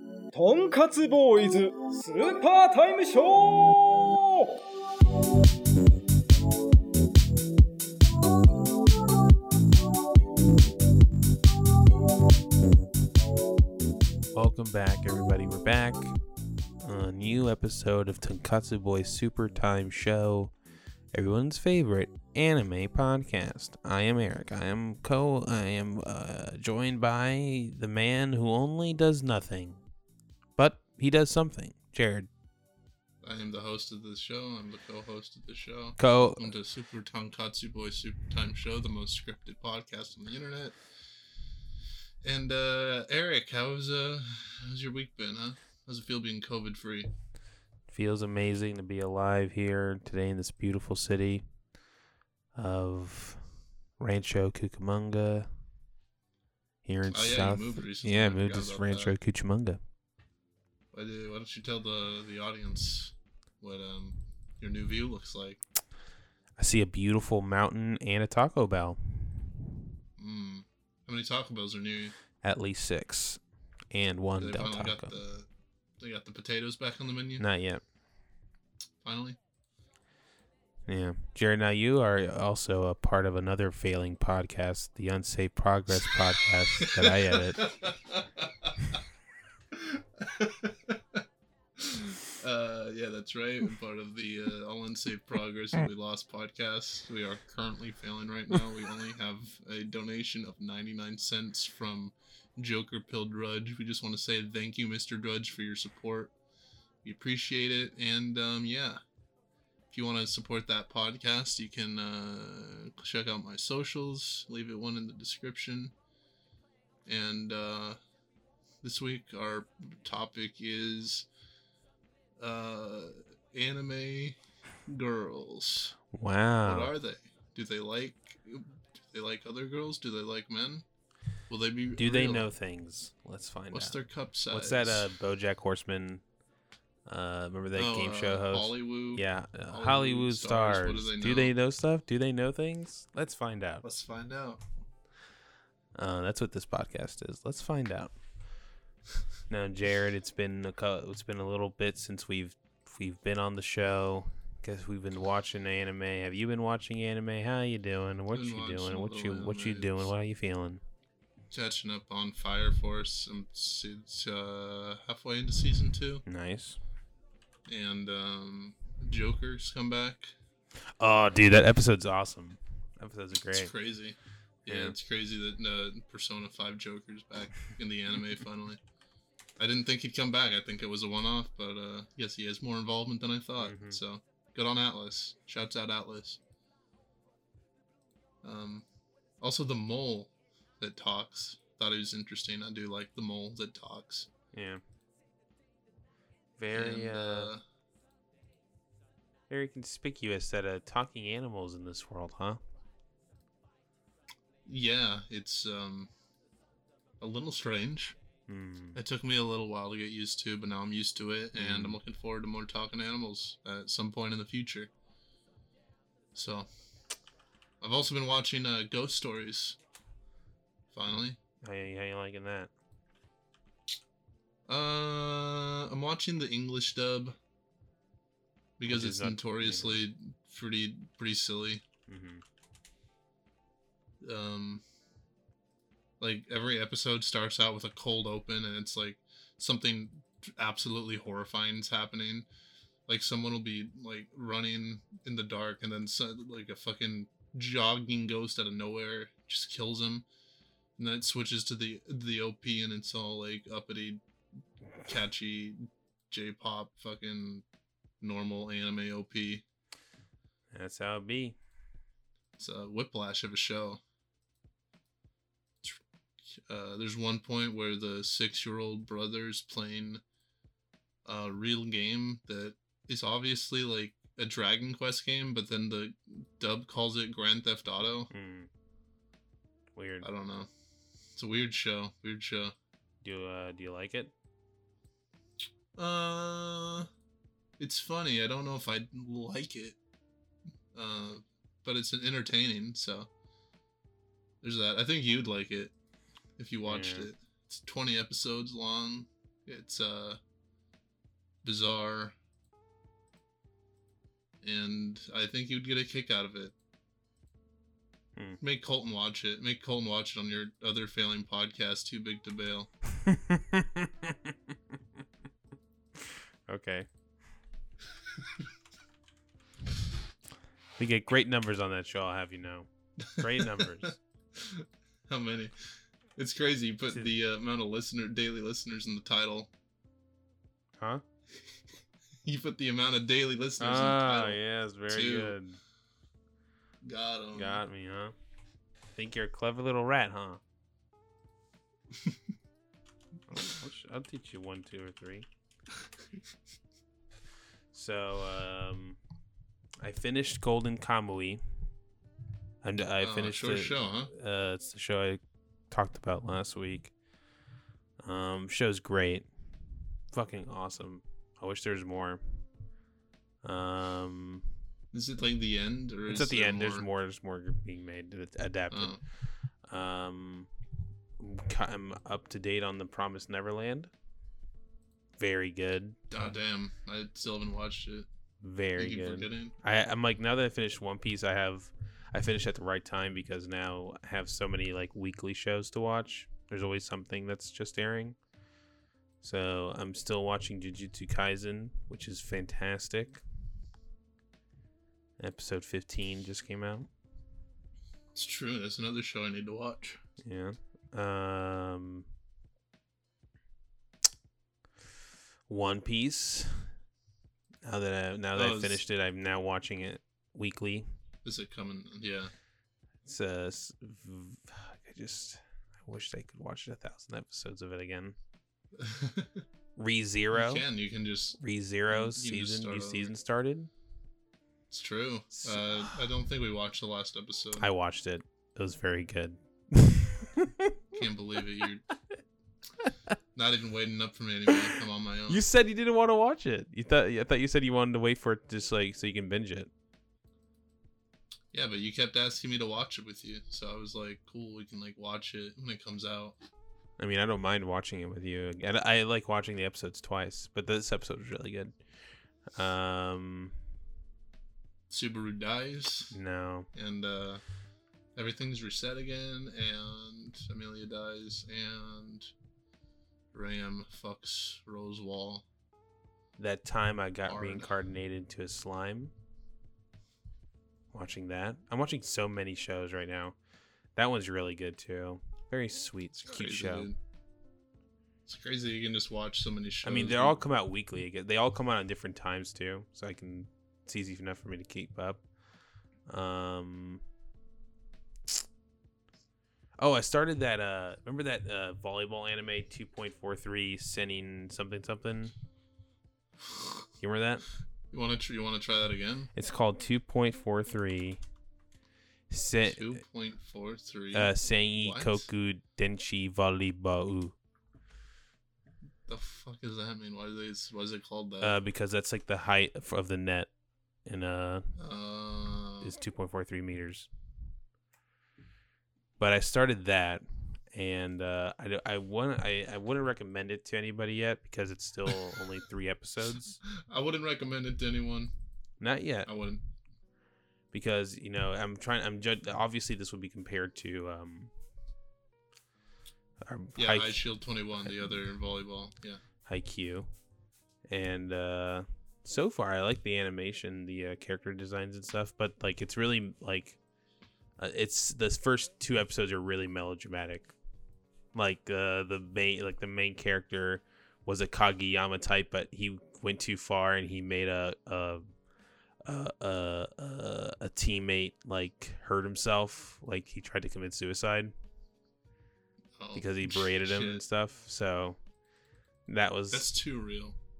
とんかつボーイズスーパータイムショー welcome back everybody. We're back. A new episode of tonkatsu boy super time show. Everyone's favorite anime podcast. I am Eric. I am co. I am uh, joined by the man who only does nothing, but he does something. Jared. I am the host of this show. I'm the co-host of the show. Co. Welcome to Super Tonkatsu Boy Super Time Show, the most scripted podcast on the internet. And uh Eric, how's uh how's your week been, huh? How's it feel being COVID free? Feels amazing to be alive here today in this beautiful city of Rancho Cucamonga here in Oh, yeah, South. moved yeah, moved to Rancho that. Cucamonga. Why, do, why don't you tell the the audience what um your new view looks like? I see a beautiful mountain and a Taco Bell. Mm. How many Taco Bells are new? At least six, and one They Del Taco. got the they got the potatoes back on the menu. Not yet. Finally. Yeah, Jared. Now you are also a part of another failing podcast, the Unsafe Progress podcast that I edit. uh, yeah, that's right. I'm part of the uh, All Unsafe Progress We Lost podcast. We are currently failing right now. We only have a donation of 99 cents from Joker Pill Drudge. We just want to say thank you, Mr. Drudge, for your support. We appreciate it. And um, yeah, if you want to support that podcast, you can uh, check out my socials. Leave it one in the description. And uh, this week, our topic is uh, anime girls. Wow. What are they? Do they like? Do they like other girls? Do they like men? Will they be? Do they know things? Let's find What's out. What's their cup size? What's that? Uh, BoJack Horseman. Uh, remember that Oh, game uh, show host? Hollywood. Yeah, uh, Hollywood Hollywood stars, stars. do they do know? they know stuff? Do they know things? Let's find out. Let's find out. Uh, that's what this podcast is. Let's find out. Now, Jared, it's been a cou- it's been a little bit since we've we've been on the show. Guess we've been watching anime. Have you been watching anime? How you doing? What Been you doing? What you what you doing? What are you feeling? Catching up on Fire Force. I'm it's, uh, halfway into season two, Nice. And um, Joker's come back. Oh, dude, that episode's awesome. Episodes are great. It's crazy. Yeah, Yeah. it's crazy that uh, Persona 5 Joker's back in the anime finally. I didn't think he'd come back. I think it was a one off, but uh, yes, he has more involvement than I thought. Mhm. So good on Atlus. Shouts out Atlus. Um, also, the mole that talks. Thought it was interesting. I do like the mole that talks. Yeah. Very And, uh, very conspicuous that uh talking animals in this world, huh? yeah, it's um, a little strange. Hmm. It took me a little while to get used to, but now I'm used to it, and Mm. I'm looking forward to more talking animals at some point in the future. So, I've also been watching uh, Ghost Stories. Finally, How how you liking that? Uh, I'm watching the English dub because it's notoriously pretty pretty silly. Mm-hmm. um like every episode starts out with a cold open and it's like something absolutely horrifying is happening like someone will be like running in the dark and then so, like a fucking jogging ghost out of nowhere just kills him and then it switches to the the op and it's all like uppity catchy j-pop fucking normal anime op That's how it be. it's a whiplash of a show. Uh, there's one point where the six-year-old brother's playing a real game that is obviously like a Dragon Quest game, but then the dub calls it Grand Theft Auto. Hmm. Weird. I don't know. It's a weird show. Weird show. Do you, uh, do you like it? Uh, it's funny. I don't know if I'd like it. Uh, but it's entertaining. So there's that. I think you'd like it. if you watched Yeah. it. It's 20 episodes long. It's uh bizarre. And I think you'd get a kick out of it. Hmm. Make Colton watch it. Make Colton watch it on your other failing podcast, Too Big to Bail. okay. we get great numbers on that show, I'll have you know. Great numbers. How many? It's crazy. You put the uh, amount of listener daily listeners in the title. Huh? You put the amount of daily listeners in the Ah, title. yes, very Two. good. Got him. Got me, huh? Think you're a clever little rat, huh? I'll, I'll I'll teach you one, two, or three. So, um, I finished Golden Kamuy. And I Oh, finished it. show, huh? Uh, it's the show I talked about last week. Um, show's great, fucking awesome. I wish there was more. Um, Is it like the end, or it's is at the end. There's more. There's more being made, it's adapted. Oh. Um, I'm up to date on the Promised Neverland. Very good. God damn, I still haven't watched it. Very you good. I, I'm like now that I finished One Piece, I have I finished at the right time because now I have so many like weekly shows to watch. There's always something that's just airing. So I'm still watching Jujutsu Kaisen, which is fantastic. Episode 15 just came out. It's true. That's another show I need to watch. Yeah. Um One Piece. Now that I now that Oh, I finished it, I'm now watching it weekly. Is it coming? Yeah. It's uh, I just I wish I could watch a thousand episodes of it again. Re Zero, You can. You can just. Re Zero you can season, new over. season started. It's true. S- Uh, I don't think we watched the last episode. I watched it. It was very good. can't believe it. You're not even waiting up for me anymore. I'm on my own. you said you didn't want to watch it. You thought I thought you said you wanted to wait for it just like so you can binge it. Yeah, but you kept asking me to watch it with you, so I was like, "Cool, we can like watch it when it comes out." I mean, I don't mind watching it with you. And I like watching the episodes twice, but this episode was really good. Um, Subaru dies, no, and uh, everything's reset again, and Emilia dies, and Ram fucks Roswaal. that time I got Hard. reincarnated to a slime. Watching that, I'm watching so many shows right now. That one's really good too. Very sweet, It's cute crazy, show. dude. It's crazy you can just watch so many shows. I mean, they all come out weekly. They all come out on different times too, so I can. It's easy enough for me to keep up. Um. Oh, I started that. Uh, remember that uh, volleyball anime 2.43 sending something something. You remember that? You want to tr- you want to try that again? It's called 2.43. Se- Two point four three. uh, Sengi What? Koku Denshi Volleyball. the fuck does that mean? Why is it why is it called that? Uh, because that's like the height of- of the net, and uh, Uh, is 2.43 meters. But I started that, and uh, I I want I, I wouldn't recommend it to anybody yet because it's still only three episodes. I wouldn't recommend it to anyone. Not yet, I wouldn't. because you know I'm trying. I'm judge. Obviously, this would be compared to um. Our Yeah, Eyeshield 21, the other volleyball. Yeah. Haikyuu, and uh, so far I like the animation, the uh, character designs and stuff. But like, it's really like, uh, it's the first two episodes are really melodramatic. Like uh, the main, like the main character was a Kageyama type, but he went too far and he made a a a, a, a, a teammate like hurt himself. Like he tried to commit suicide Oh, because he berated him and stuff. So that was That's too real.